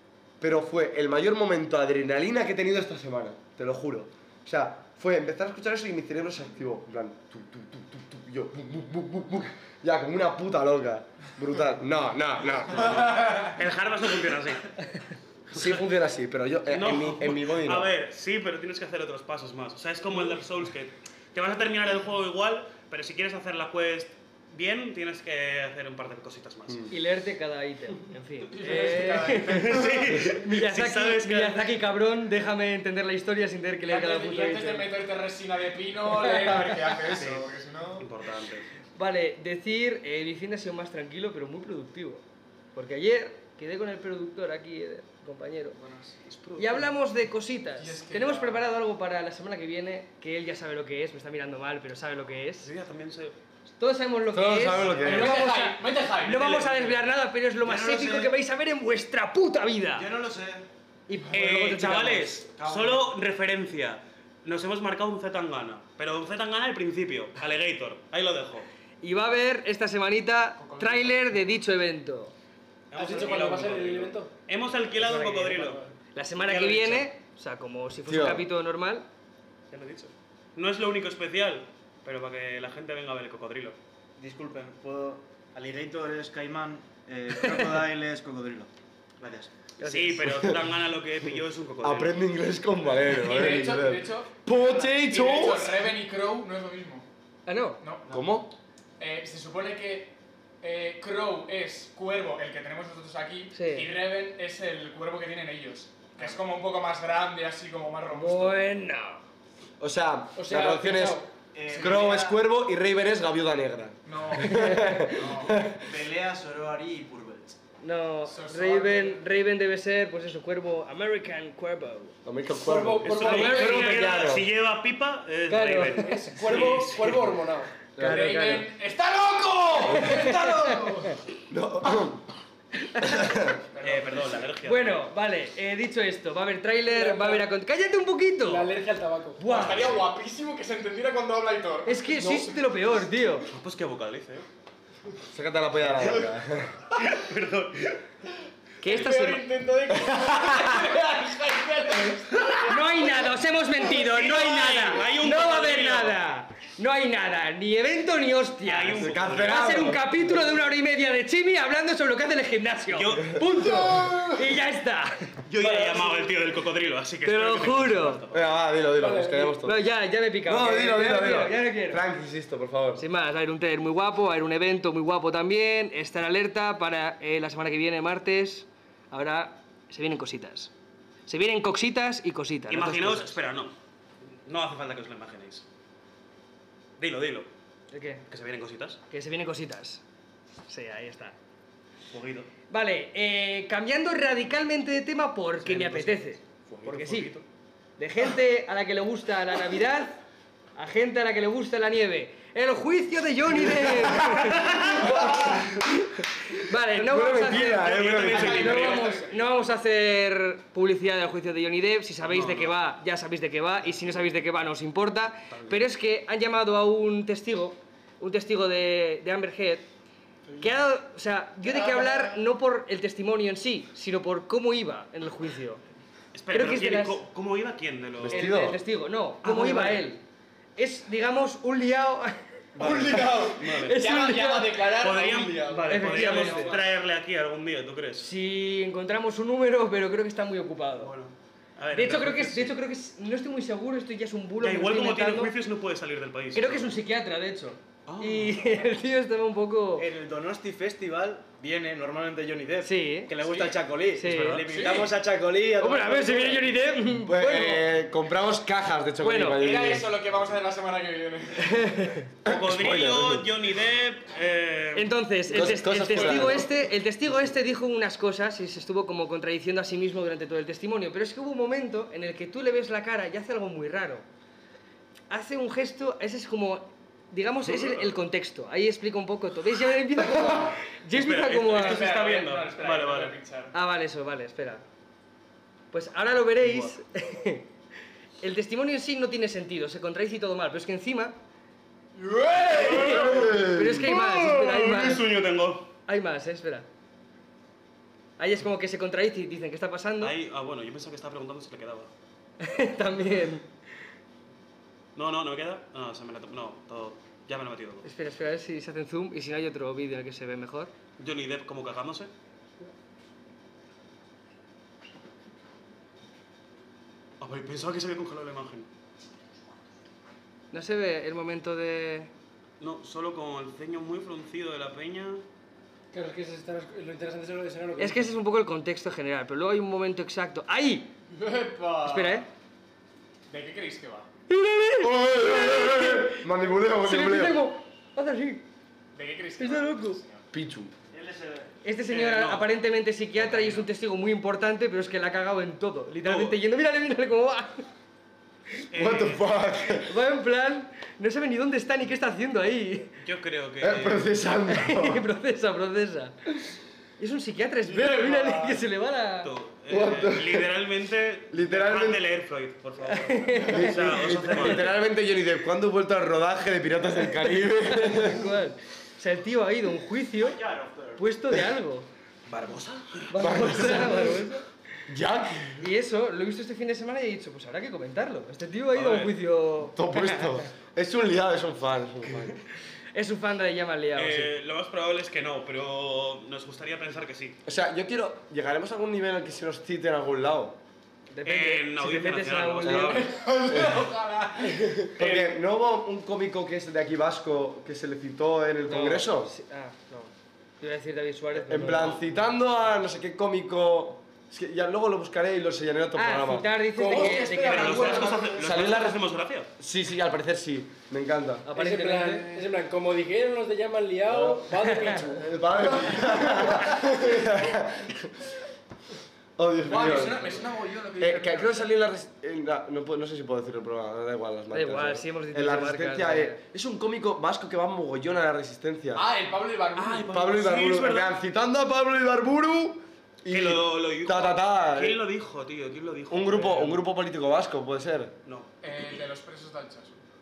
pero fue el mayor momento de adrenalina que he tenido esta semana, te lo juro. O sea, fue empezar a escuchar eso y mi cerebro se activó. En plan, tu, tu, tu, tu, tu, y yo, bu, bu, bu, bu, bu. ya, como una puta loca. Brutal. No, no, no. El hardbass no funciona así. Sí funciona así, pero yo, eh, No. en, mi, en mi body no. A ver, sí, pero tienes que hacer otros pasos más. O sea, es como el Dark Souls que te vas a terminar el juego igual, pero si quieres hacer la quest bien, tienes que hacer un par de cositas más. Mm. Y leerte cada ítem, en fin. leerte cada Eh, Sí, Miyazaki, si sabes que- Miyazaki, cabrón, déjame entender la historia sin tener que Y leer cada antes, de- y puto antes de ítem. meterte resina de pino, lee a ver qué haces. Eso, porque si no. Importante. Vale, decir, eh, mi fin ha sido más tranquilo, pero muy productivo. Porque ayer quedé con el productor aquí, eh, compañero. Y hablamos de cositas. Y es que Tenemos ya- preparado algo para la semana que viene, que él ya sabe lo que es, me está mirando mal, pero sabe lo que es. Sí, ya también sé. Todos sabemos lo Todos que saben es. lo que pero es. No Mete vamos, hype, a, mete hype. no vamos a desvelar nada, pero es lo Yo más no lo épico sé. que vais a ver en vuestra puta Yo vida. no lo sé. Y Eh, luego te chavales, Cabrón. solo referencia. Nos hemos marcado un Zetangana, pero un Zetangana al principio, Alligator, ahí lo dejo. Y va a haber esta semanita tráiler de dicho evento. ¿Has dicho alquilado cuándo va un a ser el cocodrilo. evento? Hemos alquilado un cocodrilo. La semana Ya que lo he viene, o sea, como si fuese Tío. un capítulo normal, Ya lo he dicho. No es lo único especial, pero para que la gente venga a ver el cocodrilo. Disculpen, puedo. Alligator es caimán, eh, crocodile es cocodrilo. Gracias. Sí, pero gana lo que pilló es un cocodrilo. Aprende inglés con Valero, Y eh. de hecho, y de inglés. hecho, y de hecho, ¡Potatoes! Reven y Crow no es lo mismo. Ah, no. No. ¿Cómo? Eh, se supone que eh, Crow es cuervo, el que tenemos nosotros aquí, Sí. y Reven es el cuervo que tienen ellos. Que es como un poco más grande, así como más robusto. Bueno. O sea, O sea, la traducción es cuidado. Eh, Crow pelea- es cuervo y Raven es gaviota negra. No, No, pelea Soroari y Purbelt. No, So- so- Raven, Raven debe ser, pues eso, cuervo, American Cuervo. American Cuervo, cuervo. Eso cuervo, de- American creo que Claro. era- si lleva pipa, es Claro. Raven. es cuervo, Sí, sí. cuervo hormonado. Raven está loco. Está loco. Eh, perdón, la alergia. Bueno, vale, eh, dicho esto, va a haber tráiler, va a haber... acon- ¡Cállate un poquito! La alergia al tabaco. Buah. Estaría guapísimo que se entendiera cuando habla Hitor. Es que sois de lo peor, tío. Pues que vocalice, eh. Sácate la polla de la boca. Perdón. Que esta El peor semana... intento de que- No hay nada, os hemos mentido, no hay No hay, nada. hay un no va a haber cocodrilo. nada. No hay nada, ni evento ni hostia. Hay un Se cocodrilo. Va a ser un cancelado. capítulo de una hora y media de Chimi hablando sobre lo que hace en el gimnasio. Yo- ¡Punto! y ya está. Yo ya he llamado al tío del cocodrilo, así que. Te espero lo que me conteste juro. pronto. Venga, va, dilo, dilo, Vale, nos quedamos No, todos. ya, ya me he picado. No, Ya- dilo, ya dilo, no quiero, dilo. Ya no quiero. Frank, insisto, por favor. Sin más, va a haber un trailer muy guapo, va a haber un evento muy guapo también. Estar alerta para eh, la semana que viene, martes. Ahora se vienen cositas. Se vienen coxitas y cositas. las dos Imaginaos, cosas. espera, no. No hace falta que os lo imaginéis. Dilo, dilo. ¿El qué? Que se vienen cositas. Que se vienen cositas. Sí, ahí está. Juguito. Vale, eh, cambiando radicalmente de tema porque me vienen apetece. Fueguito, Porque sí. fueguito. De gente a la que le gusta la Navidad, a gente a la que le gusta la nieve. El juicio de Johnny Depp. vale, no Buena vamos a hacer... mentira, eh, Yo buena también soy mentira. No Pero- vamos, no vamos a hacer publicidad del juicio de Johnny Depp. Si sabéis de qué va, ya sabéis de qué va. Y si no sabéis de qué va, no os importa. Pero es que han llamado a un testigo, un testigo de, de Amber Heard, que ha dado- o sea, dio de qué hablar no por el testimonio en sí, sino por cómo iba en el juicio. Espera, Creo pero que es de ¿quién- las- co- ¿cómo iba quién de los.? El- ¿Vestido? El, testigo, no, cómo vale, iba vale. él. Es, digamos, un liao. Un ligado. Vale. Es Ya va- un ya liao. va a declarar. a un Podrían, ligado. vale, Efectivamente. podríamos traerle aquí algún día, ¿tú crees? Si encontramos un número, pero creo que está muy ocupado. A ver, De hecho, entonces, creo que es, de hecho, creo que es- no estoy muy seguro, esto ya es un bulo. Ya, me lo igual estoy como tiene Ah. inventando. juicios no puede salir del país. Creo que es un psiquiatra, de hecho. Y el tío estaba un poco... Eh, En el Donosti Festival viene normalmente Johnny Depp. Sí. Que le gusta el Chacolí. Sí. Le invitamos a Chacolí. A Hombre, a ver, si viene Johnny Depp... Pues, bueno. eh, compramos cajas de chocolate. Bueno, para Era Johnny. eso lo que vamos a hacer la semana que viene. Cocodrilo, Johnny Depp. Eh... Entonces, el, Cosas- tes- cosas el testigo fuera, ¿no? este, el testigo este dijo unas cosas y se estuvo como contradiciendo a sí mismo durante todo el testimonio, pero es que hubo un momento en el que tú le ves la cara y hace algo muy raro. Hace un gesto, ese es como, digamos, es el, el contexto. Ahí explica un poco todo. ¿Veis? Ya empieza como, a- ya Espera, empieza como a- esto se está viendo. No, espera, Vale, que tengo vale. que pinchar. Ah, vale, eso, vale, espera. Pues ahora lo veréis. El testimonio en sí no tiene sentido, se contradice y todo mal, pero es que encima... Pero es que hay más, espera, hay ¡Qué más. sueño tengo! Hay más, eh, espera. Ahí es como que se contradice y dicen, ¿qué está pasando? Ahí, ah, bueno, yo pensaba que estaba preguntando si le quedaba. También. No, no, no me queda. No, se me la to- No, todo. Ya me lo he metido todo. Espera, espera, a ver si se hacen zoom y si no hay otro vídeo en el que se ve mejor. Johnny Depp como cagándose. Ah, pero pensaba que se había congelado la imagen. No se ve el momento de... No, solo con el ceño muy fruncido de la peña. Claro, es que eso está- lo interesante es lo de será lo que Es que ese es un poco el contexto general, pero luego hay un momento exacto. ¡Ahí! ¡Epa! Espera, ¿eh? ¿De qué creéis que va? Manipuleo, Se le empieza manipuleo. como... Haz así. ¿De qué creéis que Está va? loco. Pichu. Este señor Eh, no. aparentemente es psiquiatra y es un testigo muy importante, pero es que la ha cagado en todo. Literalmente yendo, mírale, mírale cómo va. What the Eh, fuck? Va en plan, no sabe ni dónde está ni qué está haciendo ahí. Yo creo que. Eh, procesando. procesa, procesa. Es un psiquiatra, espera, mírale que se le va la... Esto, eh, literalmente. Literalmente- dejad de leer Freud, por favor. o sea, os hace mal. Literalmente Johnny Depp, ¿cuándo he vuelto al rodaje de Piratas del Caribe? Tal cual. O sea, el tío ha ido a un juicio puesto de algo. ¿Barbosa? Jack, Y eso, lo he visto este fin de semana y he dicho, pues habrá que comentarlo. Este tío ha ido a un Joder. juicio. todo puesto. Es un liado, es un fan. Es un fan. Es un fan de Llama al Liado, sí. Eh, Lo más probable es que no, pero nos gustaría pensar que sí. O sea, yo quiero. ¿Llegaremos a algún nivel al que se nos cite en algún lado? Depende. en si te Audiencia metes en Nacional, algún lo más lío. probable. Porque Eh, no hubo un cómico que es de aquí vasco que se le citó en el No, congreso. sí, ah, no. Te iba a decir David Suárez. pero En no. Ah, plan, citando a no sé qué cómico. Es que ya luego lo buscaré y lo enseñaré en otro Ah, programa. citar dices de ¿Cómo? que, de que Espera, Ah, Pero los Bueno, vascos salió hace- los la vascos re- hacemos gracia. Sí, sí, al parecer sí. Me encanta. Es en, plan, aparentemente. es en plan, como dijeron los de llaman Ah, liado, va de pincho. El padre. oh, Dios mío. Buah, me suena, me suena mogollón lo que Eh, dice que Pedro. creo que salió en la, res- en la- no, puedo- no sé si puedo decir el programa, da igual las marcas. igual, ¿no? sí hemos dicho En la marcas, resistencia vale. eh, es un cómico vasco que va mogollón a la resistencia. Ah, el Pablo Ibarburu. Ay, Pablo Sí, Ibarburu, es en verdad. plan, citando a Pablo Ibarburu y Que lo, lo dijo. ta ta ta. eh, ¿Quién lo dijo, tío? ¿Quién lo dijo? Un grupo, Eh, un grupo político vasco, puede ser. No. El de los presos del Chaso.